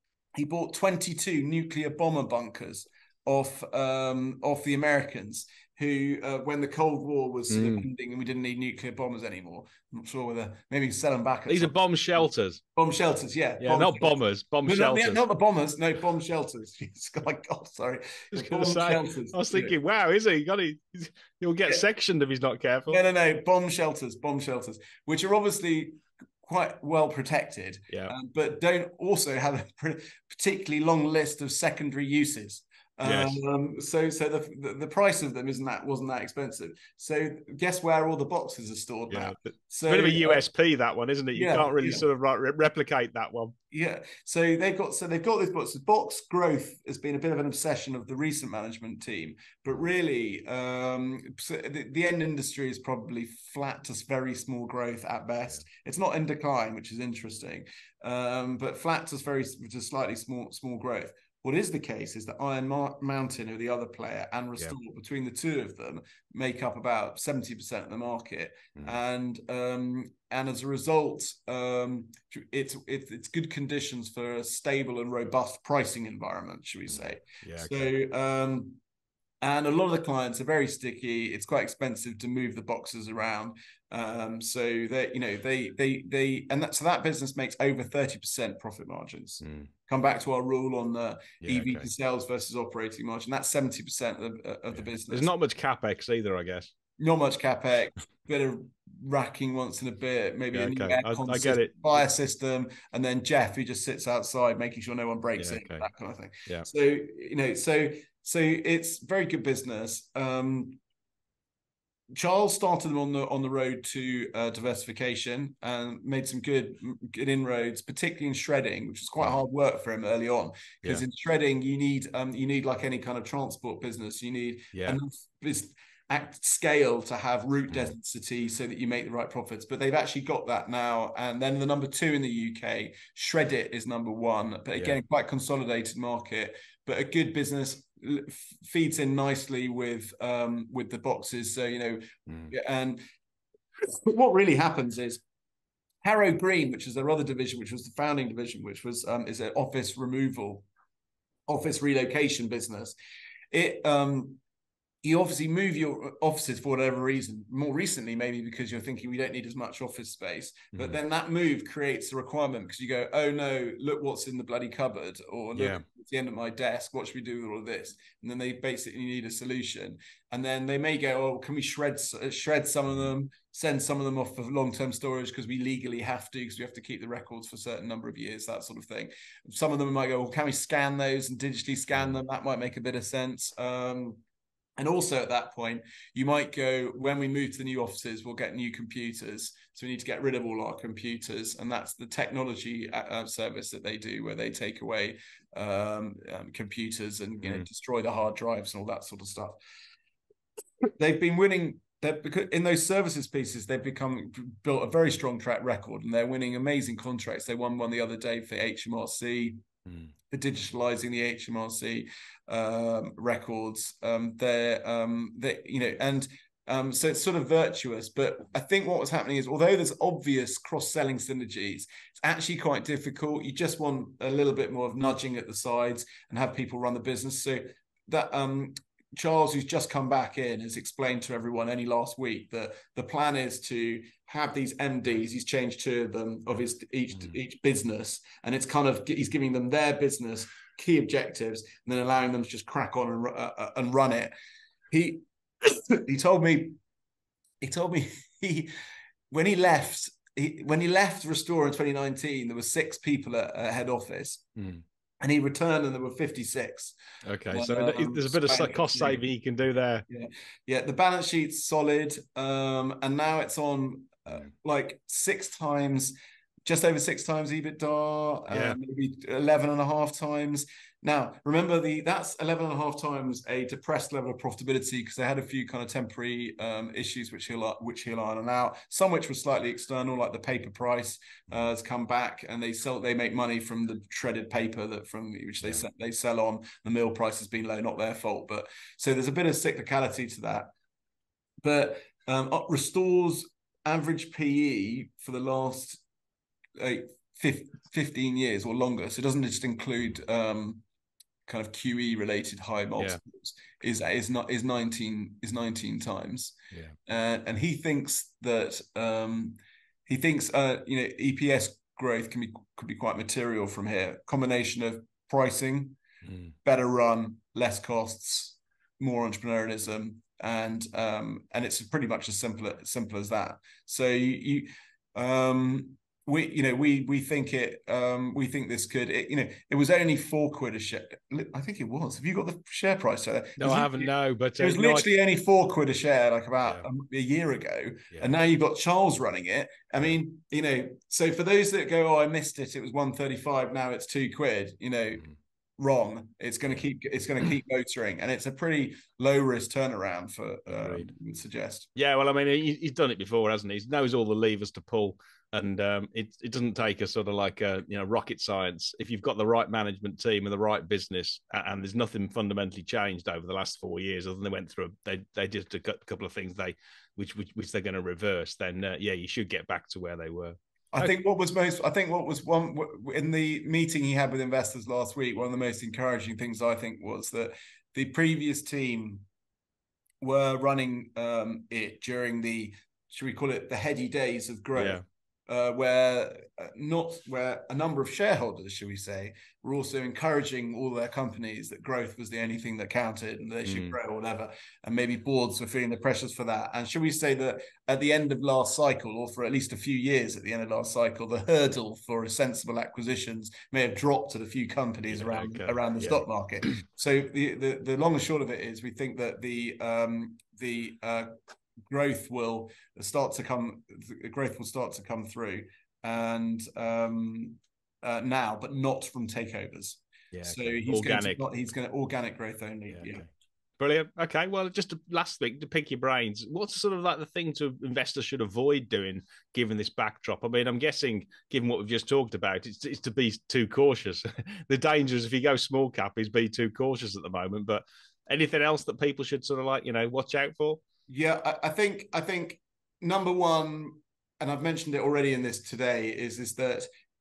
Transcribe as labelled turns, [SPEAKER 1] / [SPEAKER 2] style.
[SPEAKER 1] he bought 22 nuclear bomber bunkers off um, off the Americans. Who, uh, when the Cold War was sort of
[SPEAKER 2] Mm.
[SPEAKER 1] ending and we didn't need nuclear bombers anymore, I'm not sure whether maybe sell them back.
[SPEAKER 2] These are bomb shelters.
[SPEAKER 1] bomb shelters, yeah,
[SPEAKER 2] Yeah,
[SPEAKER 1] bomb
[SPEAKER 2] not
[SPEAKER 1] shelters.
[SPEAKER 2] bombers, bomb
[SPEAKER 1] No, not,
[SPEAKER 2] shelters.
[SPEAKER 1] the, not the bombers, no bomb shelters. It's like God, sorry, bomb
[SPEAKER 2] say,
[SPEAKER 1] shelters.
[SPEAKER 2] I was thinking, wow, is he? Got he? He'll get
[SPEAKER 1] Yeah.
[SPEAKER 2] sectioned if he's not careful.
[SPEAKER 1] No, no, no. Bomb shelters, bomb shelters, which are obviously quite well protected,
[SPEAKER 2] Yeah.
[SPEAKER 1] um, but don't also have a pr- particularly long list of secondary uses.
[SPEAKER 2] Yes.
[SPEAKER 1] Um, so, so the, the price of them isn't that wasn't that expensive. So, guess where all the boxes are stored
[SPEAKER 2] Yeah.
[SPEAKER 1] now? So,
[SPEAKER 2] a bit of a
[SPEAKER 1] uh,
[SPEAKER 2] USP that one, isn't it? You
[SPEAKER 1] yeah,
[SPEAKER 2] can't really
[SPEAKER 1] yeah.
[SPEAKER 2] sort of re- replicate that one.
[SPEAKER 1] Yeah. So they've got so they've got this box. Box growth has been a bit of an obsession of the recent management team, but really, um, so the, the end industry is probably flat to very small growth at best. It's not in decline, which is interesting, um, but flat to very to slightly small small growth. What is the case is that Iron Mar- Mountain, who the other player, and Restore, between the two of them, make up about seventy percent of the market,
[SPEAKER 2] Mm.
[SPEAKER 1] and um, and as a result, um, it's it's it's good conditions for a stable and robust pricing environment, should we say?
[SPEAKER 2] Yeah. okay.
[SPEAKER 1] So, um, and a lot of the clients are very sticky. It's quite expensive to move the boxes around. Um, so they, you know, they they they, and that so that business makes over thirty percent profit margins.
[SPEAKER 2] Mm.
[SPEAKER 1] Come back to our rule on the
[SPEAKER 2] Yeah,
[SPEAKER 1] EV
[SPEAKER 2] okay.
[SPEAKER 1] to sales versus operating margin. That's seventy percent of, of the business.
[SPEAKER 2] There's not much capex either, I guess.
[SPEAKER 1] not much capex, bit of racking once in a bit, maybe
[SPEAKER 2] Yeah,
[SPEAKER 1] a new
[SPEAKER 2] okay. I-
[SPEAKER 1] aircon
[SPEAKER 2] I get
[SPEAKER 1] system,
[SPEAKER 2] it.
[SPEAKER 1] fire system, and then Jeff who just sits outside making sure no one breaks
[SPEAKER 2] Yeah,
[SPEAKER 1] in,
[SPEAKER 2] okay.
[SPEAKER 1] that kind of thing.
[SPEAKER 2] Yeah.
[SPEAKER 1] So you know, so so it's very good business. Um, Charles started them on the on the road to uh, diversification and made some good good inroads, particularly in shredding, which was quite hard work for him early on. Because
[SPEAKER 2] Yeah.
[SPEAKER 1] in shredding, you need um you need like any kind of transport business, you need
[SPEAKER 2] Yeah.
[SPEAKER 1] enough at scale to have route
[SPEAKER 2] Mm.
[SPEAKER 1] density so that you make the right profits. But they've actually got that now. And then the number two in the UK, Shred-it is number one. But again, quite consolidated market, but a good business feeds in nicely with um with the boxes. So you know,
[SPEAKER 2] Mm.
[SPEAKER 1] and what really happens is Harrow Green, which is their other division, which was the founding division, which was um, is an office removal, office relocation business. It um, you obviously move your offices for whatever reason. More recently, maybe because you're thinking we don't need as much office space. But
[SPEAKER 2] Mhm.
[SPEAKER 1] then that move creates a requirement because you go, oh no, look what's in the bloody cupboard, or look
[SPEAKER 2] Yeah.
[SPEAKER 1] at the end of my desk. What should we do with all of this? And then they basically need a solution. And then they may go, oh, can we shred uh, shred some of them, send some of them off for long term storage because we legally have to, because we have to keep the records for a certain number of years, that sort of thing. Some of them might go, well, can we scan those and digitally scan them? That might make a bit of sense. Um, and also at that point, you might go, when we move to the new offices, we'll get new computers. So we need to get rid of all our computers. And that's the technology uh, uh, service that they do, where they take away um, um, computers and you know
[SPEAKER 2] Mhm.
[SPEAKER 1] destroy the hard drives and all that sort of stuff. They've been winning. Because in those services pieces, they've become built a very strong track record, and they're winning amazing contracts. They won one the other day for HMRC
[SPEAKER 2] Mm.
[SPEAKER 1] For digitalizing the HMRC um, records. Um, they're, um, they, you know, and um, so it's sort of virtuous. But I think what was happening is, although there's obvious cross-selling synergies, it's actually quite difficult. You just want a little bit more of nudging at the sides and have people run the business. So that um, Charles, who's just come back in, has explained to everyone only last week that the plan is to have these MDs. He's changed two of them of his each
[SPEAKER 2] Mm.
[SPEAKER 1] each business, and it's kind of he's giving them their business key objectives and then allowing them to just crack on and uh, uh, and run it. He he told me he told me he when he left he, when he left Restore in 2019, there were six people at, at head office,
[SPEAKER 2] Mm.
[SPEAKER 1] And he returned and there were 56.
[SPEAKER 2] Okay, so
[SPEAKER 1] Um,
[SPEAKER 2] there's a bit of cost saving you can do there.
[SPEAKER 1] Yeah, yeah the balance sheet's solid, um, and now it's on uh, like six times, just over six times EBITDA,
[SPEAKER 2] Yeah.
[SPEAKER 1] uh, maybe 11 and a half times Now, remember the that's 11 and a half times a depressed level of profitability because they had a few kind of temporary um, issues which he'll which he'll iron out. Some which were slightly external, like the paper price uh, has come back and they sell they make money from the shredded paper that from which they yeah. sell, they sell on. The mill price has been low, not their fault, but so there's a bit of cyclicality to that. But um, restores average PE for the last eight, 15 years or longer. So it doesn't just include um, kind of QE related high multiples. Yeah. Is is not is 19 is 19 times.
[SPEAKER 2] Yeah.
[SPEAKER 1] Uh, and he thinks that um, he thinks uh, you know EPS growth can be could be quite material from here. Combination of pricing, mm. better run, less costs, more entrepreneurialism, and um, and it's pretty much as simple as simple as that. So you, you um, we you know we we think it um we think this could it, you know it was only four quid a share. I think it was. Have you got the share price there?
[SPEAKER 2] No i haven't no but
[SPEAKER 1] it was uh, literally I... only four quid a share like about yeah. a, year ago. Yeah. and now you've got charles running it. I mean you know so for those that go oh i missed it. It was 135 now it's two quid you know mm wrong, it's going to keep it's going to keep motoring, and it's a pretty low risk turnaround for uh, would suggest.
[SPEAKER 2] Yeah, well, I mean, he, he's done it before, hasn't he? He knows all the levers to pull, and um, it it doesn't take a sort of like a you know rocket science. If you've got the right management team and the right business, and there's nothing fundamentally changed over the last four years, other than they went through they they did a couple of things they which which, which they're going to reverse, then uh, yeah, you should get back to where they were.
[SPEAKER 1] I think what was most, I think what was one in the meeting he had with investors last week, one of the most encouraging things I think was that the previous team were running um, it during the, should we call it the heady days of growth. Yeah uh, where uh, not where a number of shareholders, should we say, were also encouraging all their companies that growth was the only thing that counted and they should mm. grow or whatever. And maybe boards were feeling the pressures for that. And should we say that at the end of last cycle, or for at least a few years at the end of last cycle, the hurdle for sensible acquisitions may have dropped at a few companies yeah, around okay. around the yeah. stock market. So the, the the long and short of it is, we think that the um, the uh, growth will start to come growth will start to come through and um uh, now but not from takeovers yeah so okay. he's organic going to, he's going to organic growth only yeah, yeah. Okay.
[SPEAKER 2] Brilliant. Okay. Well, just a, last thing to pick your brains. What's sort of like the thing to investors should avoid doing given this backdrop? I mean, I'm guessing, given what we've just talked about, it's, it's to be too cautious. the danger is if you go small cap is be too cautious at the moment. But anything else that people should sort of like, you know, watch out for?
[SPEAKER 1] Yeah, I, I think I think number one, and I've mentioned it already in this today, is is that